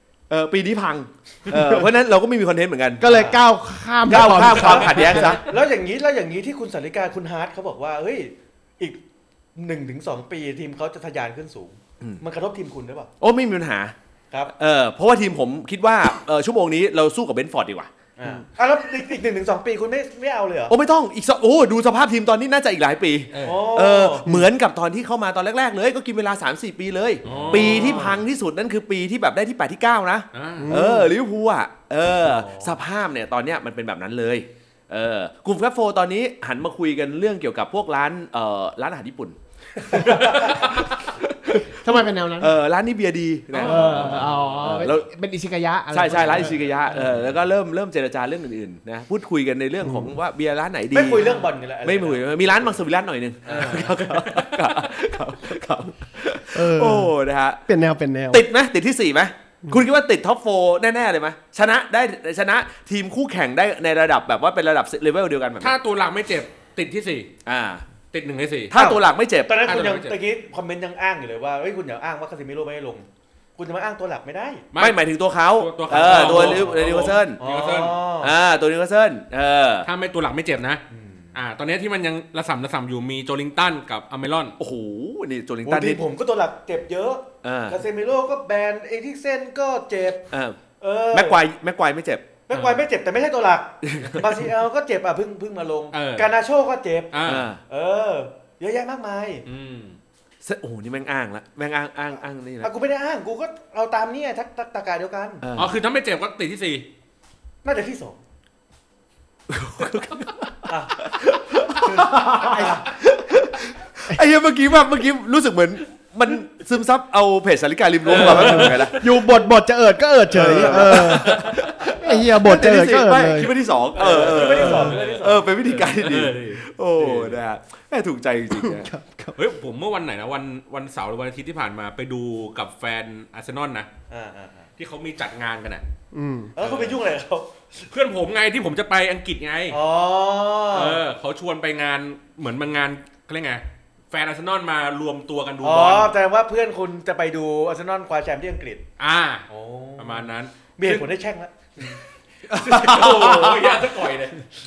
เออปีนี้พังเออเพราะฉะนั้นเราก็ไม่มีคอนเทนต์เหมือนกัน ก็เลยก้าวข้าม ก้าวข้ามความขัดแย้งซะ แล้วอย่างนี้แล้วอย่างนี้ที่คุณสาริกาคุณฮาร์ดเขาบอกว่าเฮ้ยอีกหนึ่งถึงสองปีทีมเขาจะทะยานขึ้นสูง มันกระทบทีมคุณหรือเปล่า โอ้ไม่มีปัญหา ครับ เออเพราะว่าทีมผมคิดว่าเออชั่วโมงนี้เราสู้กับเบนฟอร์ดดีกว่า อ่าอ่ะแล้วอีกอีกหนึ่งถึงสองปีคุณไม่ไม่เอาเลยเหรอ โอ้ไม่ต้องอีกสักโอ้ดูสภาพทีมตอนนี้น่าจะอีกหลายปี โอ้ เออเหมือนกับตอนที่เข้ามาตอนแรก ๆ เลยก็กินเวลา 3-4 ปีเลย อ๋อ ปีที่พังที่สุดนั่นคือปีที่แบบได้ที่ 8 ที่ 9 นะ อ่า เออลิเวอร์พูลอ่ะเออ โอ้ สภาพเนี่ยตอนเนี้ยมันเป็นแบบนั้นเลยเออกลุ่มแฟฟโฟตอนนี้หันมาคุยกันเรื่องเกี่ยวกับพวกร้านเอ่อร้านอาหารญี่ปุ่น ทำไมเป็นแนวนั้น เออร้านนี้เบียร์ดีนะ เอออ๋อเป็น แล้ว เป็นอิชิกายะอะไร ใช่ใช่ร้านอิชิกายะเออแล้วก็เริ่มเริ่มเจรจาเรื่องอื่นๆนะพูดคุยกันในเรื่องของว่าเบียร์ร้านไหนดี ไม่คุยเรื่องบอลกันแล้วอะร ไม่คุยมีร้านมังสวิรัตหน่อยหนึงครับครับครับครับ เออ โอ้นะฮะ เปลี่ยนแนวเป็นแนว ติดไหมติดที่สี่ไหมคุณคิดว่าติดท็อปโฟแน่ ๆ เลยไหมชนะได้ชนะทีมคู่แข่งได้ในระดับแบบว่าเป็นระดับเลเวลเดียวกันแบบ ถ้า นี้ ตัวหลักไม่เจ็บติดที่สี่ อ่า ติดหนึ่งในสี่ ถ้าตัวหลักไม่เจ็บ ตอนนั้นคุณยัง อ่ะ ตะกี้คอมเมนต์ยังอ้างอยู่เลยว่าเฮ้ยคุณอย่าอ้างว่าคาซิมิโร่ไม่ได้ลง คุณจะมาอ้างตัวหลักไม่ได้ ไม่หมายถึงตัวเขา ตัวเขา เออตัว ตัวเขา นิวคาสเซิล เดี๋ยวเซิร์น อ๋ออ่ะ อ่าตัวนิวคาสเซิลเออ ถ้าไม่ตัวหลักไม่เจ็บนะ อ่า ตอนนี้ที่มันยังระสำระสำอยู่มีโจลิงตันกับอเมรอน โอ้โหนี่โจลิง โอ้ ตัน ที นี่ มผมก็ตัวหลักเจ็บเยอะ อ่า คาซิมิโร่ก็แบนเอทิกเซนก็เจ็บ อ่า เออ แม็กควายแม็กควายไม่เจ็บ แม็กควายไม่เจ็บแต่ไม่ใช่ตัวหลั กบาซิเอลก็เจ็บอ่ะเพิ่งเพิ่งมาลง เออ การนาโชก็เจ็บ อ่า อ่า เออ เยอะแยะมากมาย อืม เซโอ้โหนี่แม่งอ้างละแม่งอ้างอ้างอ้างนี่แหละ อ่ะกูไม่ได้อ้างกูก็เอาตามนี้ทักทักตากาเดียวกัน เออ อ๋อ คือถ้าไม่เจ็บก็ติดที่สี่ น่าจะที่สอง ไอ้เหี้ยเมื่อกี้แบบเมื่อกี้รู้สึกเหมือนมันซึมซับเอาเพจสาริการิมรั้วมาแบบนึงเหมือนกันละ อยู่บทบทจะเอิดก็เอิดเฉยเออไอ้เหี้ยบทจะเอิดก็เอิดเลย คิดว่าที่สองเออเออ ไม่ได้สองไม่ได้สอง เออเป็นวิธีการที่ดี เออ โอ้นะฮะแม่ถูกใจจริงๆนะ เฮ้ย ผมเมื่อวันไหนนะ วันวันเสาร์หรือวันอาทิตย์ที่ผ่านมาไปดูกับแฟนอาร์เซนอลนะ อ่าอ่าอ่า ที่เขามีจัดงานกันน่ะ อืม แล้วคุณไปยุ่งอะไรกับเขา เพื่อนผมไงที่ผมจะไปอังกฤษไง อ๋อ เออ เขาชวนไปงานเหมือนมางานเขาเรียกไง แฟนอาร์เซนอลมารวมตัวกันดู อ๋อบ อล แต่ว่าเพื่อนคุณจะไปดูอาร์เซนอลคว้าแชมป์ที่อังกฤษ อ่า โอ้ ประมาณนั้น เบียดผมได้แช่งแล้ว ซึ่งโอ้โหยาซะก่อยเลย